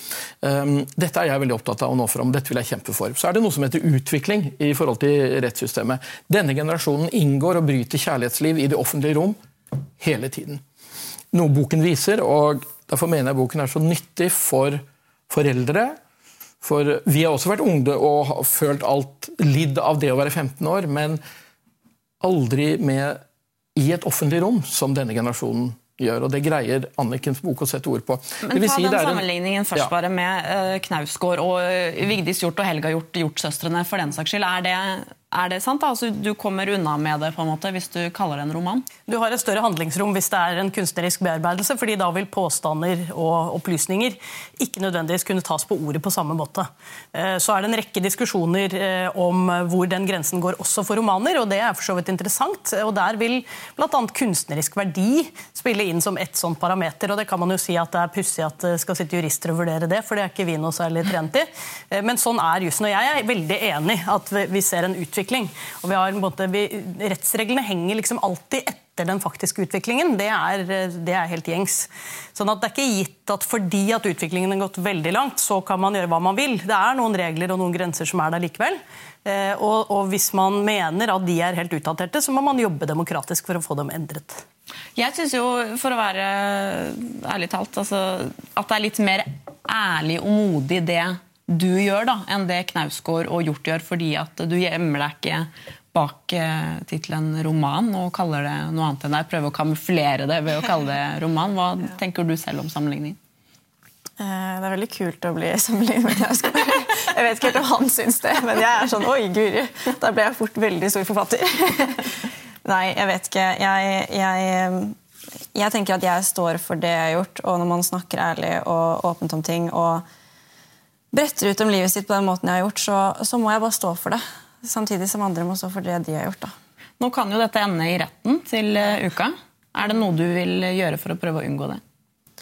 Um, dette er jeg veldig opptatt av å nå fram. Dette vil jeg kjempe for. Så er det noe som heter utvikling i forhold til rettssystemet. Denne generasjonen inngår og bryter kjærlighetsliv i det offentlige rom hele tiden. noe boken viser, og derfor mener jeg boken er så nyttig for foreldre. For vi har også vært unge og har følt alt lidd av det å være 15 år, men aldri med i et offentlig rom, som denne generasjonen gjør. Og det greier Annikens bok å sette ord på. Men ta si den en... sammenligningen først ja. bare med uh, Knausgård og uh, Vigdis Hjorth og Helga Hjort, Hjort-søstrene for den saks skyld. Er det, er det sant? Altså, du kommer unna med det på en måte, hvis du kaller det en roman? Du har et større handlingsrom hvis det er en kunstnerisk bearbeidelse, fordi da vil påstander og opplysninger ikke nødvendigvis kunne tas på ordet på samme måte. Eh, så er det en rekke diskusjoner eh, om hvor den grensen går også for romaner, og det er for så vidt interessant. Og der vil bl.a. kunstnerisk verdi spille inn som ett sånt parameter, og det kan man jo si at det er pussig at det skal sitte jurister og vurdere det, for det er ikke vi noe særlig trent i. Eh, men sånn er jussen, og jeg er veldig enig at vi ser en utvikling utvikling. Og vi har, måte, vi, rettsreglene henger liksom alltid etter den faktiske utviklingen. Det er, det er, helt gjengs. Sånn at Det er ikke gitt at fordi at utviklingen har gått veldig langt, så kan man gjøre hva man vil. Det er noen regler og noen grenser som er der likevel. Eh, og, og hvis man mener at de er helt utdaterte, så må man jobbe demokratisk for å få dem endret. Jeg syns jo, for å være ærlig talt, altså, at det er litt mer ærlig og modig det du gjør, da, enn det Knausgård og Hjort gjør, fordi at du gjemmer deg ikke bak eh, tittelen roman og kaller det noe annet enn deg. Prøver å kamuflere det ved å kalle det roman. Hva tenker du selv om sammenligningen? Eh, det er veldig kult å bli sammenlignet med Knausgård. Jeg vet ikke helt om han syns det, men jeg er sånn Oi, guri! Da ble jeg fort veldig stor forfatter. Nei, jeg vet ikke. Jeg, jeg, jeg tenker at jeg står for det jeg har gjort, og når man snakker ærlig og åpent om ting og bretter ut om livet sitt på den måten jeg har gjort, så, så, må jeg bare stå for det. Samtidig som andre må stå for det de har gjort. da. Nå kan jo dette ende i retten til uh, uka. Er det noe du vil gjøre for å prøve å unngå det?